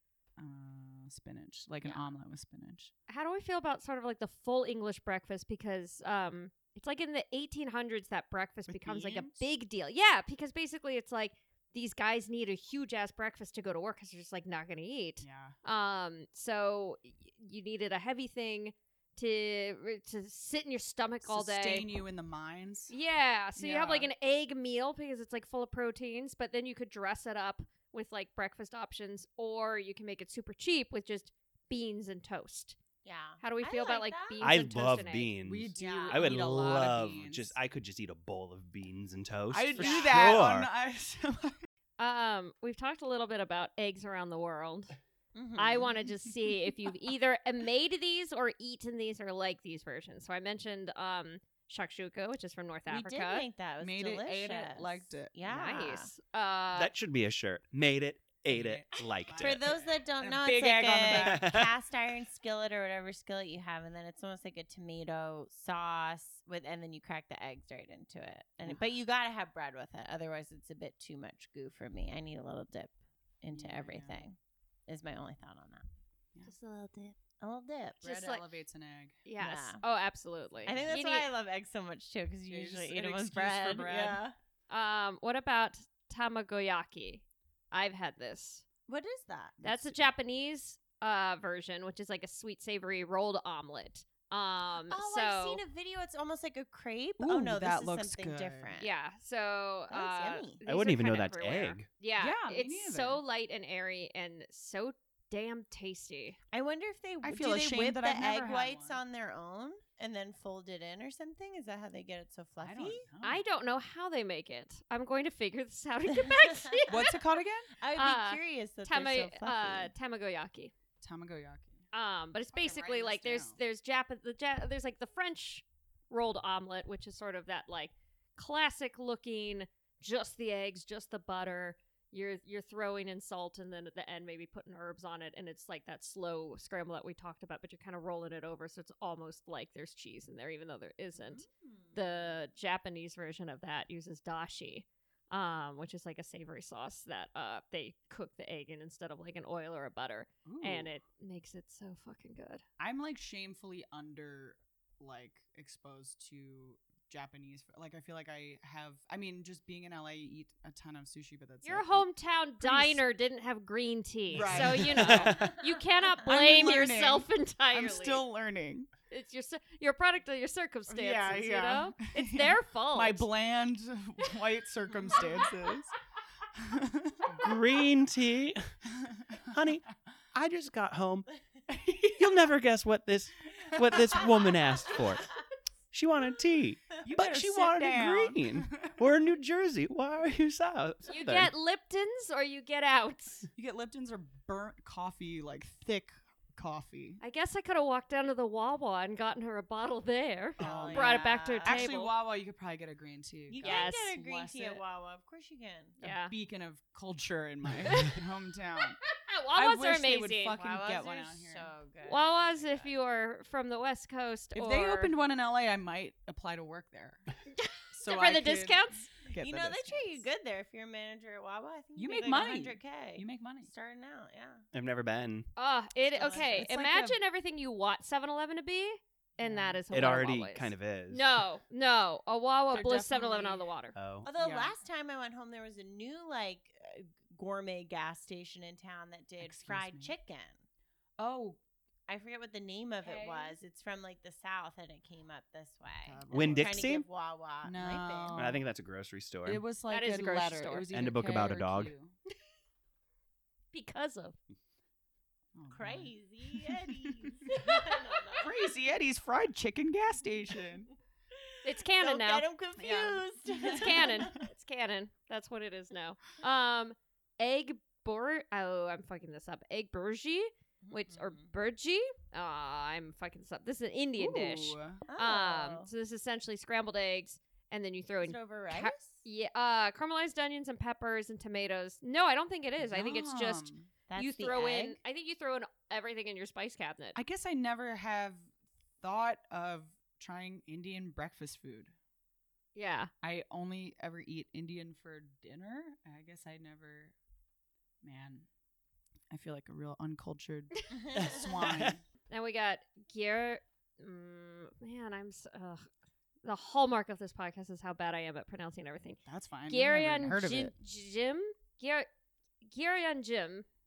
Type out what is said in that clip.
uh, spinach, like an Yeah. omelet with spinach. How do we feel about sort of like the full English breakfast? Because um, it's like in the 1800s that breakfast With becomes like a beans? big deal. Yeah, because basically it's like these guys need a huge ass breakfast to go to work because they're just like not going to eat. Yeah. Um, so y- you needed a heavy thing to to sit in your stomach all day. Sustain you in the mines. Yeah, so you have like Yeah. an egg meal because it's like full of proteins, but then you could dress it up with like breakfast options, or you can make it super cheap with just beans and toast. yeah. How do we I feel about like like that. beans? I and love toast and egg? beans. We do. Yeah. I would eat a lot of love beans. just I could just eat a bowl of beans and toast. I for do that. Sure. on- I, Um, we've talked a little bit about eggs around the world. Mhm. I want to just see if you've either made these or eaten these or like these versions. So I mentioned um shakshuka, which is from North We Africa. did make that. It was Made it, delicious. ate it, liked it. Yeah. Nice. Uh, that should be a shirt. Made it, ate it, Yeah. liked For it. those that don't And a know, big it's like egg on a the back. cast iron skillet or whatever skillet you have, and then it's almost like a tomato sauce with, and then you crack the eggs right into it. And but you gotta have bread with it, otherwise it's a bit too much goo for me. I need a little dip into Yeah. everything. Is my only thought on that. Yeah. Just a little dip. A little dip. Just Bread like- elevates an egg. yes. Yeah. Oh, absolutely. I think that's You why need- I love eggs so much too, because you Yeah, usually just eat an them with excuse for bread. bread. Yeah. Um, what about tamagoyaki? I've had this. What is that? That's a Japanese uh version, which is like a sweet savory rolled omelet. Um, Oh, so I've seen a video. It's almost like a crepe. oh Ooh, no, this that is looks something good. different. yeah, so That looks uh, Oh, yummy. these I wouldn't are even know kinda that's everywhere. egg. Yeah, Yeah, me it's so neither. light and airy and so damn tasty. I wonder if they I do feel they ashamed whip that the I've never egg had whites one. on their own and then fold it in or something. Is that how they get it so fluffy? I don't know. Oh. I don't know how they make it. I'm going to figure this out and get back to you. What's it called again? I would be Uh, curious that Tama- they're so uh, fluffy. tamagoyaki. Tamagoyaki. Um, but it's Okay, I'm basically writing like this there's down. there's Jap- the ja- there's like the French rolled omelet, which is sort of that like classic looking, just the eggs, just the butter. You're you're throwing in salt, and then at the end maybe putting herbs on it, and it's like that slow scramble that we talked about, but you're kind of rolling it over, so it's almost like there's cheese in there, even though there Hmm. isn't. Mm-hmm. The Japanese version of that uses dashi. Um, which is like a savory sauce that uh, they cook the egg in instead of like an oil or a butter and Ooh. it makes it so fucking good. I'm like shamefully under like exposed to Japanese. f- Like I feel like I have. I mean, just being in LA, you eat a ton of sushi, but that's Your it. hometown pretty s- diner didn't have green tea, Right. so you know you cannot blame learning. yourself I'm, entirely. I'm still learning. it's your cir- your product of your circumstances. Yeah, yeah. You know, it's their fault. My bland white circumstances. Green tea. Honey, I just got home. You'll never guess what this what this woman asked for. She wanted tea. You But better she sit wanted a down. green. We're in New Jersey. Why are you south? You southern? get Lipton's or you get out. You get Lipton's or burnt coffee, like thick coffee. I guess I could have walked down to the Wawa and gotten her a bottle there. Hell Oh, Brought it back to her yeah. table. Actually, Wawa, you could probably get a green tea. You God can Yes. get a green bless tea at it. Wawa. Of course you can. A Yeah. beacon of culture in my hometown. I Wawas wish are they would amazing. fucking Wawa's get one are out here. so Wawas, good. Oh my if God. you are from the West Coast, If or they opened one in LA, I might apply to work there. so for I the could discounts, get you the know they treat you discounts. good there if you're a manager at Wawa. I think You make make money. Hundred K. You make money. starting out. Yeah. I've never been. oh, it It's okay. like a- Imagine everything you want 7-Eleven to be, and Yeah. that is it Hawaii already Wawas. kind of is. No, no, a Wawa They're blew 7-Eleven out of definitely- the water. Oh. Although Yeah. last time I went home, there was a new like uh, gourmet gas station in town that did Excuse fried me. chicken. Oh, I forget what the name of Okay. it was. It's from like the south, and it came up this way. God, Win Trying to Dixie? give Wawa. Might No. be. I think that's a grocery store. it was like is a a grocery letter. store. It was And either a book K about a or dog. Q. Because of Oh, boy. Crazy Eddie's. I don't know. Crazy Eddie's fried chicken gas station. it's canon Don't now. get 'em Yeah. confused. It's canon. It's canon. That's what it is now. Um, egg bur. Oh, I'm fucking this up. Egg burji, which or Mhm. burji. Uh, I'm fucking this up. This is an Indian dish. Ooh. Um, Oh. so this is essentially scrambled eggs, and then you throw Is in it over ca- rice. yeah, uh, caramelized onions and peppers and tomatoes. No, I don't think it is. I think it's just Yum. That's you the throw in. egg? I think you throw in everything in your spice cabinet. I guess I never have thought of trying Indian breakfast food. yeah, I only ever eat Indian for dinner. I guess I never. Man, I feel like a real uncultured swine. and we got gear. Mm, man, I'm. s ugh. The hallmark of this podcast is how bad I am at pronouncing everything. That's fine. You've never Gary even and heard of Jim, it. Jim, Gar- Gary and Jim,